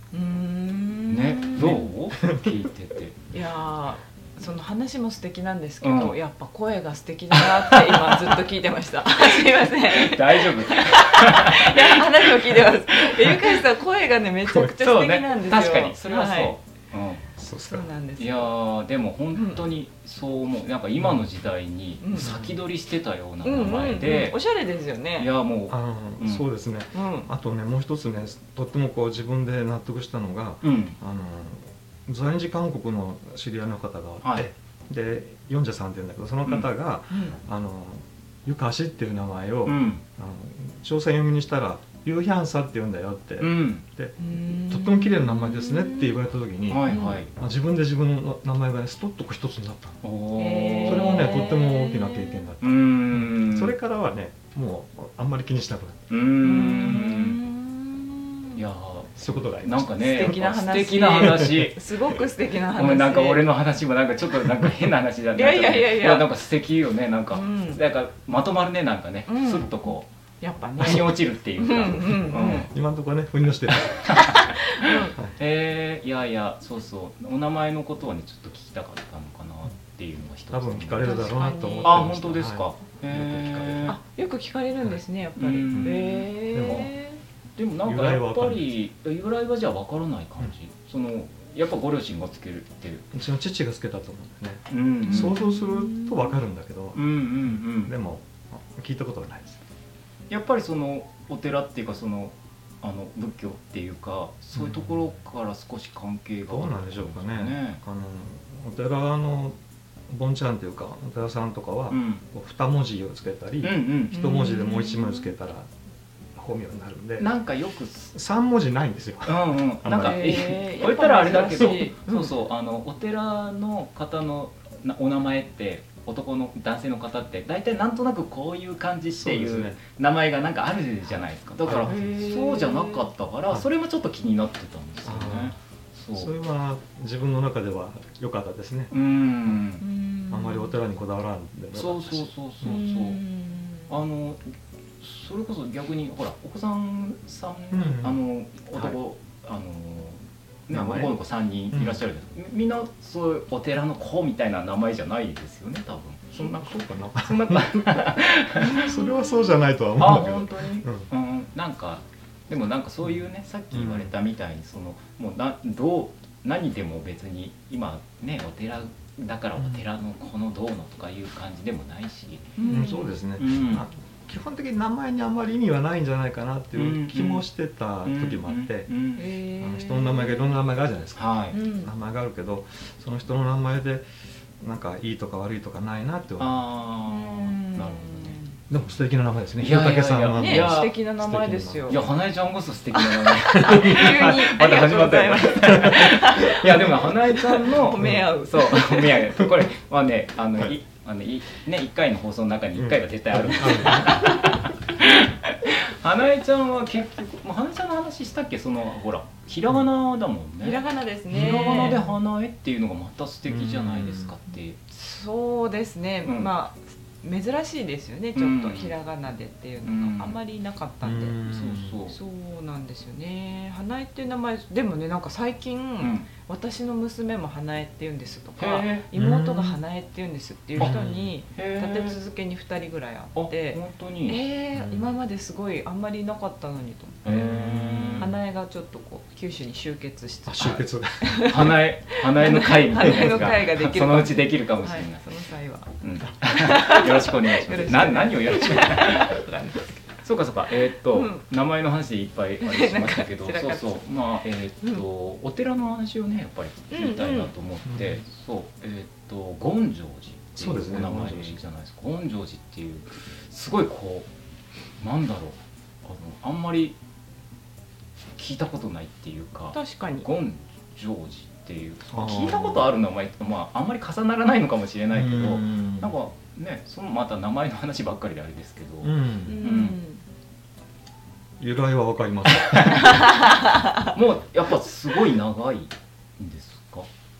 うーんね、どう？ 聞いてて。いやーその話も素敵なんですけど、うんやっぱ声が素敵だなって今ずっと聞いてました すいませんい大 丈夫。や話を聞いてますえゆかしさん声がねめちゃくちゃ素敵 なんですよ、確かにそれはそう、いうんそうっすそかうなんですいやーでも本当にそう思うなんか今の時代に先取りしてたようなうん名うんう前んで、おしゃれですよねいやもあの、うんそうですねうんあとねもう一つねとってもこう自分で納得したのがううんあの在日韓国の知り合いの方がおって、はいでヨンジャさんっていうんだけどその方が、うんあのゆかしっていう名前を、うあのん朝鮮読みにしたら「ユーヒャンサ」って言うんだよって、うんとっても綺麗な名前ですねって言われた時に、はいはいあ自分で自分の名前がねストッとこう一つになったのおへおーそれもねとっても大きな経験だった、うーんそれからはねもうあんまり気にしなくなったうーうんんいやそういうことがありーなまんしたかね素敵な話素敵な 話すごく素敵なごめ話んなんか俺の話もなんかちょっとなんか変な話だいやいやいやいやなんか素敵よねなんか、うんなんかまとまるねなんかね、うんスッとこやっぱうね腑に落ちるっていううんうか、んうん今のところはねふんのしてるえー、いやいやそうそうお名前のことはねちょっと聞きたかったのかなっていうのが一つ多分聞かれるだろうなと思ってましたあ本当ですか、はえーあよく聞かれるんですねやっぱりうんへでもなんかやっぱり由来はじゃあ分からない感じ、そのやっぱご両親がつけるっていう、いうちの父がつけたと思うんだよね、うんうん、そ想像するとわかるんだけどう、んうんうでんも聞いたことはないですやっぱりそのお寺っていうかそのあの仏教っていうかそういうところから少し関係があどるうなんでしょうかねあのお寺のボンちゃんっていうかお寺さんとかは、うんこう二文字をつけたり、うんうん一文字でもう一文字つけたら本名になるんでなんかよく三文字ないんですようんうん、なんか、へー こう言ったらあれだけど、やっぱ珍しいそうそうあのお寺の方のなお名前って男の男性の方って大体なんとなくこういう感じっていそううですね名前がなんかあるじゃないですかだからあへーそうじゃなかったからはいそれもちょっと気になってたんですよねそうそれは自分の中では良かったですね、うーーんうんあんまりお寺にこだわらんでもよそかうったそうそうしそううそうんあのそれこそ逆にほらお子さんさん、うんうんあの男、あのね、名前男の子3人いらっしゃるじゃないですか、みんなそういうお寺の子みたいな名前じゃないですよね多分そんなそうかなそん な それはそうじゃないとはあ思う本んだ当にけど、うんうん、なんかでもなんかそういうねさっき言われたみたいにそのもうなどう何でも別に今ねお寺だからお寺のこのどうのとかいう感じでもないし、うんんそうですね、うんあ基本的に名前にあんまり意味はないんじゃないかなっていう気もしてた時もあって、うんうんうんへーあの人の名前がいろんな名前があるじゃないですか、はい、うん名前があるけどその人の名前でなんかいいとか悪いとかないなって思うああうんなるでも素敵な名前ですねいやいやいやひろたけさんはもうねね素敵な名前ですほよどいや花江ちゃんこそ素敵だな急に あまりたが始とうまっごたざいよますいやでも花江ちゃんの褒め合うそう褒め合うこれはねあの、、はいいあのいね一回の放送の中に一回は絶対ある、花江ちゃんは結局もう花江ちゃんの話したっけそのほらひらがなだもんねひらがなですねひらがなで花江っていうのがまた素敵じゃないですかってそうですね、うんまあ珍しいですよねちょっとうんひらがなでっていううんのがあんまりなかったんで、うんそうそうそうなんですよね花江っていう名前でもねなんか最近、うん私の娘も花江って言うんですとかへえ妹が花江って言うんですっていう人にへ立ーて続けに2人ぐらいああって本当にへえうー、ん今まですごいあんまりなかったのにと思ってえ花江がちょっとこう九州に集結してあ集結花江花江の会みたいなやつが 花江の会ができるそのうちできるかもしれなはいい、その際はうん、 よろしくお願いしまよろすしくお願いしますな何をよろしくお願いします そうかそうかえーっと、うん名前の話でいっぱいあれしましたけどなんか散そうらかっちゃそっうまあえーっと、お寺の話をねやっぱり聞きたいなと思って、うんうんそうえーっと権成寺っていそうですうねお名前権成寺じゃないですか権成寺っていうすごいこうなんだろうあのあんまり聞いたことないっていうか確かにゴン・ジョージっていうあー聞いたことある名前って、まあ、あんまり重ならないのかもしれないけどうなんんかねそのまた名前の話ばっかりであれですけど、うんうん由来はわかりますもうやっぱすごい長いんですか